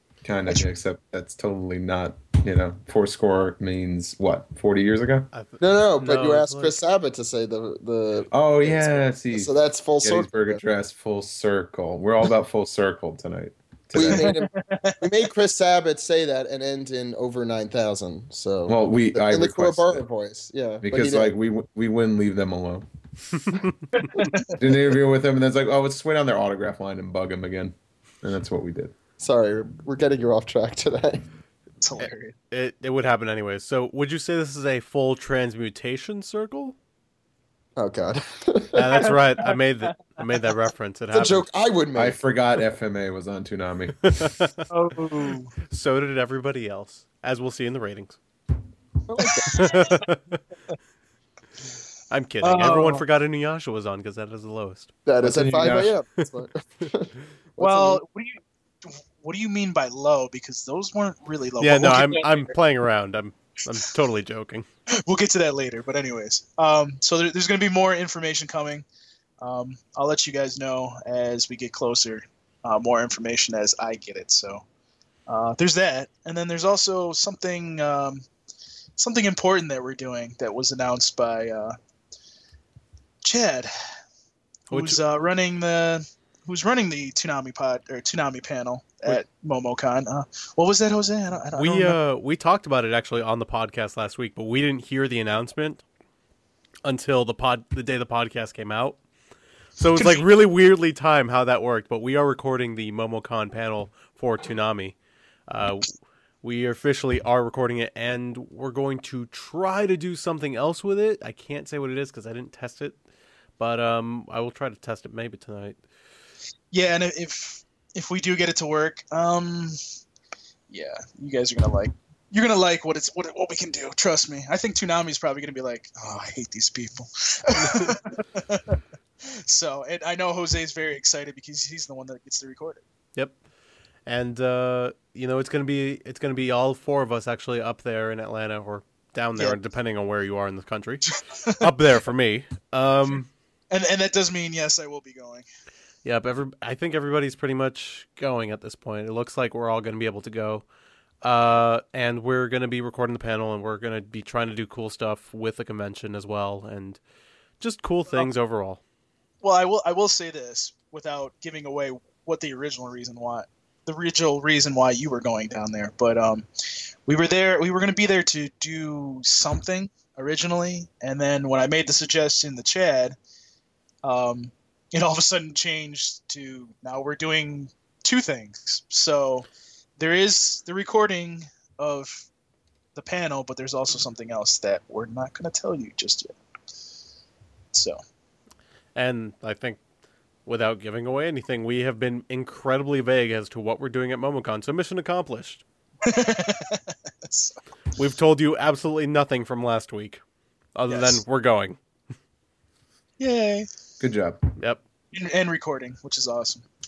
Kind of, except that's totally not. You know, four score means what? Forty years ago? I th- no, no, but No, you it's asked like- Chris Abbott to say the the. Oh yeah, see. So that's full Gettysburg circle. Address, full circle. We're all about full circle tonight. We Today. made him, we made Chris Abbott say that and end in over nine thousand. So well, we I in the requested. Kuwabara voice, yeah, but he because didn't. like we we wouldn't leave them alone. Did an interview with them, and it's like, oh, let's wait on their autograph line and bug them again, and that's what we did. sorry, we're getting you off track today. It's hilarious. it it would happen anyway. So would you say this is a full transmutation circle? Oh God, Yeah, Uh, that's right. I made that. I made that reference. It the happened. joke I would I make. forgot FMA was on Toonami. Oh. So did everybody else, as we'll see in the ratings. I'm kidding. Everyone Oh. forgot Inuyasha was on because that is the lowest. that is What's in at your five gosh? a.m. That's what- what's Well, what do you what do you mean by low? Because those weren't really low. yeah, but no, we'll get I'm to that I'm later. playing around. I'm I'm totally joking. We'll get to that later. But anyways, um, so there, there's going to be more information coming. Um, I'll let you guys know as we get closer. Uh, more information as I get it. So uh, there's that, and then there's also something um, something important that we're doing that was announced by uh, Chad, Which- who's uh, running the who's running the Toonami pod or Toonami panel at MomoCon. Uh, what was that, Jose? I don't, I don't We remember. uh we talked about it actually on the podcast last week, but we didn't hear the announcement until the pod the day the podcast came out. So it's like really weirdly timed how that worked, but we are recording the MomoCon panel for Toonami. Uh, we officially are recording it, and we're going to try to do something else with it. I can't say what it is because I didn't test it, but um, I will try to test it maybe tonight. Yeah, and if if we do get it to work, um, yeah, you guys are gonna like. You're gonna like what it's what what we can do. Trust me. I think Toonami's probably gonna be like, oh, I hate these people. so, and I know Jose's very excited because he's the one that gets to record it. Yep. And uh, you know, it's gonna be it's gonna be all four of us actually up there in Atlanta or down there, Yeah. depending on where you are in the country. up there for me. Um, And and that does mean yes, I will be going. yep. Every I think everybody's pretty much going at this point. It looks like we're all gonna be able to go. Uh, and we're gonna be recording the panel, and we're gonna be trying to do cool stuff with the convention as well, and just cool things overall. Well, I will. I will say this without giving away what the original reason why, the original reason why you were going down there. But um, we were there. We were going to be there to do something originally, and then when I made the suggestion, in the Chad, um, it all of a sudden changed to now we're doing two things. So there is the recording of the panel, but there's also something else that we're not going to tell you just yet. So. And I think, without giving away anything, we have been incredibly vague as to what we're doing at MomoCon. So mission accomplished. so We've told you absolutely nothing from last week, other Yes. than we're going. Yay. Good job. Yep. And, and recording, which is awesome.